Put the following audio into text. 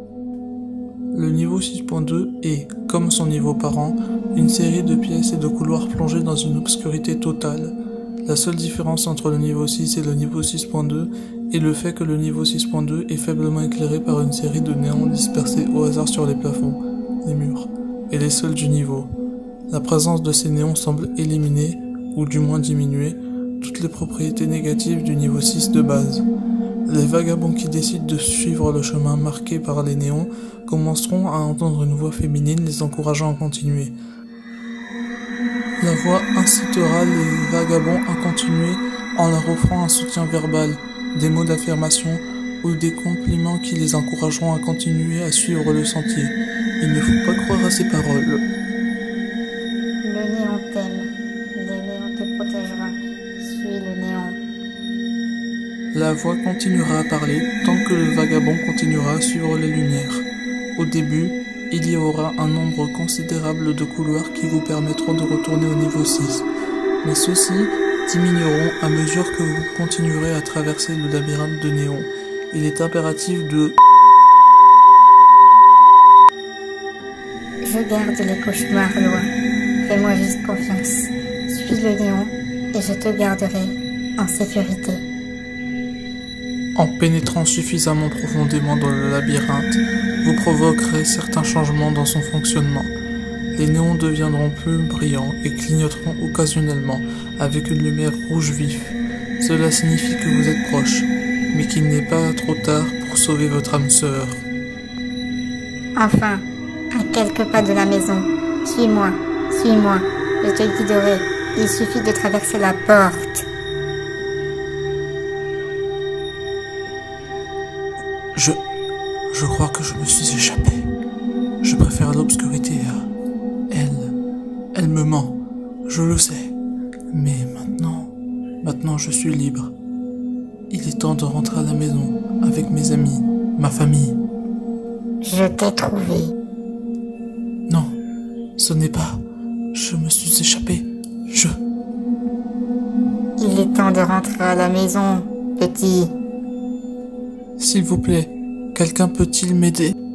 Le niveau 6.2 est, comme son niveau parent, une série de pièces et de couloirs plongés dans une obscurité totale. La seule différence entre le niveau 6 et le niveau 6.2 est le fait que le niveau 6.2 est faiblement éclairé par une série de néons dispersés au hasard sur les plafonds, les murs et les sols du niveau. La présence de ces néons semble éliminer, ou du moins diminuer, toutes les propriétés négatives du niveau 6 de base. Les vagabonds qui décident de suivre le chemin marqué par les néons commenceront à entendre une voix féminine les encourageant à continuer. La voix incitera les vagabonds à continuer en leur offrant un soutien verbal, des mots d'affirmation ou des compliments qui les encourageront à continuer à suivre le sentier. Il ne faut pas croire à ces paroles. Suis le néon. La voix continuera à parler tant que le vagabond continuera à suivre les lumières. Au début, il y aura un nombre considérable de couloirs qui vous permettront de retourner au niveau 6, mais ceux-ci diminueront à mesure que vous continuerez à traverser le labyrinthe de néon. Il est impératif de Je garde les cauchemars loin. Fais-moi juste confiance. Suis le néon et je te garderai en sécurité. En pénétrant suffisamment profondément dans le labyrinthe, vous provoquerez certains changements dans son fonctionnement. Les néons deviendront plus brillants et clignoteront occasionnellement avec une lumière rouge vif. Cela signifie que vous êtes proche, mais qu'il n'est pas trop tard pour sauver votre âme sœur. Enfin, à quelques pas de la maison. Suis-moi, suis-moi, je te guiderai. Il suffit de traverser la porte. Je. Je crois que je me suis échappé. Je préfère l'obscurité à. Elle. Elle me ment. Je le sais. Mais maintenant. Maintenant je suis libre. Il est temps de rentrer à la maison avec mes amis, ma famille. Je t'ai trouvé. Non, ce n'est pas. Je me suis échappé. Il est temps de rentrer à la maison, petit. S'il vous plaît, quelqu'un peut-il m'aider?